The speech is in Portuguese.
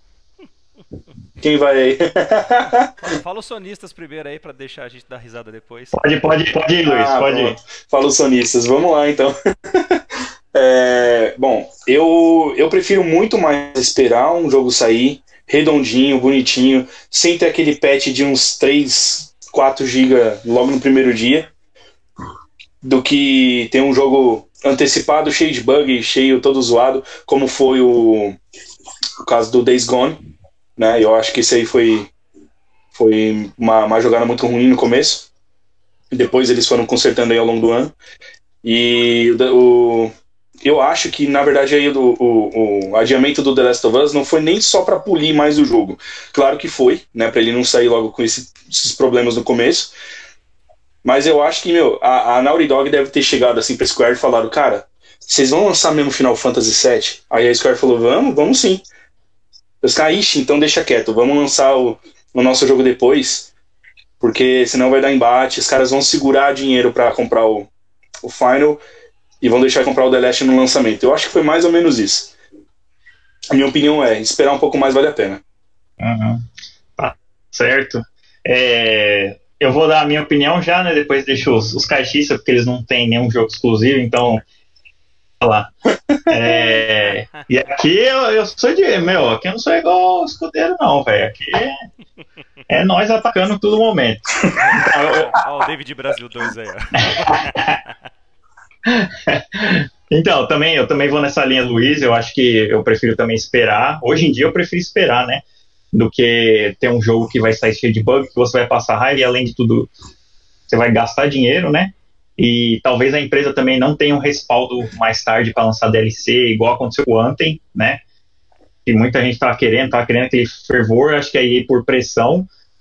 Quem vai aí? Fala os sonistas primeiro aí para deixar a gente dar risada depois. Pode, pode, pode ir, Luiz, ah, pode ir. Fala os sonistas, vamos lá então. É, bom, eu, eu prefiro muito mais esperar um jogo sair redondinho, bonitinho, sem ter aquele patch de uns 3, 4 GB logo no primeiro dia, do que ter um jogo antecipado, cheio de bug, cheio todo zoado, como foi o, o caso do Days Gone. Né? Eu acho que isso aí foi, foi uma, uma jogada muito ruim no começo. Depois eles foram consertando aí ao longo do ano. E o, eu acho que, na verdade, aí o, o, o, adiamento do The Last of Us não foi nem só para polir mais o jogo. Claro que foi, né? Para ele não sair logo com esse, esses problemas no começo. Mas eu acho que, meu, a, a Naughty Dog deve ter chegado assim pra Square e falado, cara, vocês vão lançar mesmo Final Fantasy VII? Aí a Square falou, vamos, vamos sim. Os caras, ixi, então deixa quieto, vamos lançar o, o nosso jogo depois, porque senão vai dar embate, os caras vão segurar dinheiro para comprar o, o Final e vão deixar comprar o The Last no lançamento. Eu acho que foi mais ou menos isso. A minha opinião é, esperar um pouco mais vale a pena. Uhum. Tá certo. É, eu vou dar a minha opinião já, né? Depois deixo os, os caixistas, porque eles não têm nenhum jogo exclusivo, então. lá. É, e aqui eu, eu sou de. Meu, aqui eu não sou igual o escudeiro, não, velho. Aqui é, é nós atacando todo momento. Olha o David Brasil 2 aí, ó. então, também, eu também vou nessa linha, Luiz. Eu acho que eu prefiro também esperar. Hoje em dia eu prefiro esperar, né? Do que ter um jogo que vai sair cheio de bug, que você vai passar raiva e além de tudo, você vai gastar dinheiro, né? E talvez a empresa também não tenha um respaldo mais tarde para lançar DLC, igual aconteceu com o Anthem, né? Que muita gente estava querendo, estava querendo aquele fervor, acho que aí por pressão,